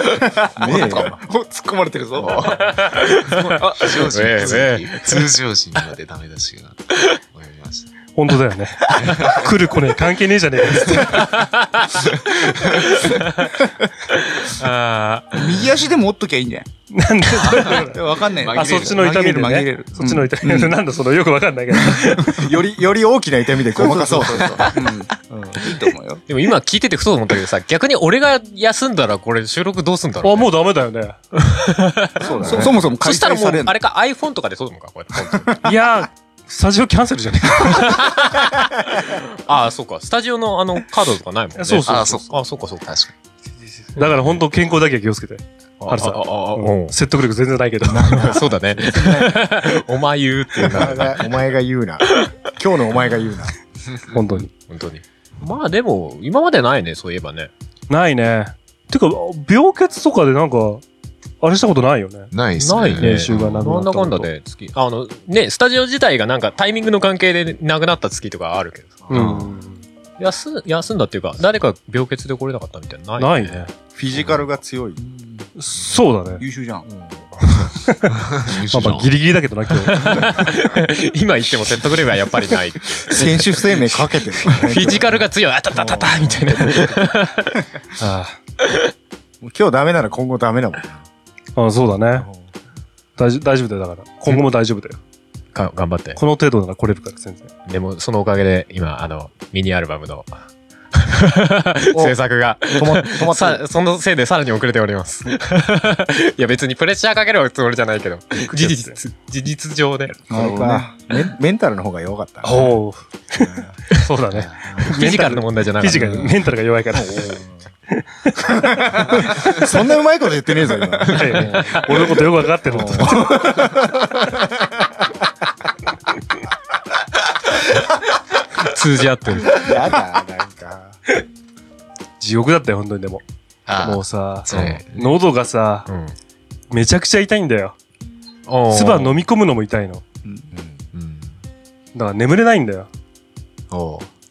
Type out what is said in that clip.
お突っ込まれてるぞ。あ。常時ええに続き、通常時にまでダメ出しが及びました。本当だよね。 来る来ねえ関係ねえじゃねえか。ああ、右足でも折っときゃいいんじゃ なんでないわかんない。ああ、そっちの痛みで紛れねる。。そっちの痛みで、なんだそのよくわかんないけど。 より、より大きな痛みでごまかそう。うん。いいと思うよ。でも今聞いててふと思ったけどさ、逆に俺が休んだらこれ収録どうすんだろあ、う、ね。もうダメだよね。そうだそね。そもそもそ開したら催もされう、んのあれか iPhone とかで撮るのか、こうやって。いやー、スタジオキャンセルじゃねえか。ああ、そうか。スタジオのあのカードとかないもんね。そうそうそうああ、そうか、そうか。確かだから本当健康だけは気をつけて。あハルさんあああうん説得力全然ないけど。うんそうだね。お前言うっていうお前な。がお前が言うな。 今日のお前が言うな。本当に。本当に。まあでも、今までないね、そういえばね。ないね。てか、病欠とかでなんか、あれしたことないよね。に。ないっすね。ないね。練習がなくなったんだかんだで月、あの、ね、スタジオ自体がなんかタイミングの関係でなくなった月とかあるけどさ。うん。休、休んだっていうか、誰か病欠で来れなかったみたいなのな、ないいね。フィジカルが強い。そうだね。優秀じゃん。まあ優秀じゃんまあギリギリだけどな、今日。 今言っても説得力はやっぱりない。フ選手生命かけてるからね。ィジカルが強い。あたたたたみたいな。あ今日ダメなら今後ダメだもんな。あ、そうだね。大丈夫大丈夫だよ、だから。今後も大丈夫だよ。か頑張って。この程度なら来れるから、全然。でも、そのおかげで、今、あの、ミニアルバム の制作が。止ま止まった。さそのせいでさらに遅れております。 いや別にプレッシャーかけるつもりじゃないけど、事実、事実上ね。なるかメンメンタルの方が弱かった。おお。そうだね。 フィジカルの問題 じゃなフかィったジカル、メンタルが弱いから。そんなうまいこと言ってねえぞ、今。いやいや俺のことよく分かってるの。通じ合ってる。やだ、なんか。地獄だったよ、本当にでも。あもうさ、そう喉がさ、うん。めちゃくちゃ痛いんだよ。おー唾飲み込むのも痛いの。うん。だから眠れないんだよ。おう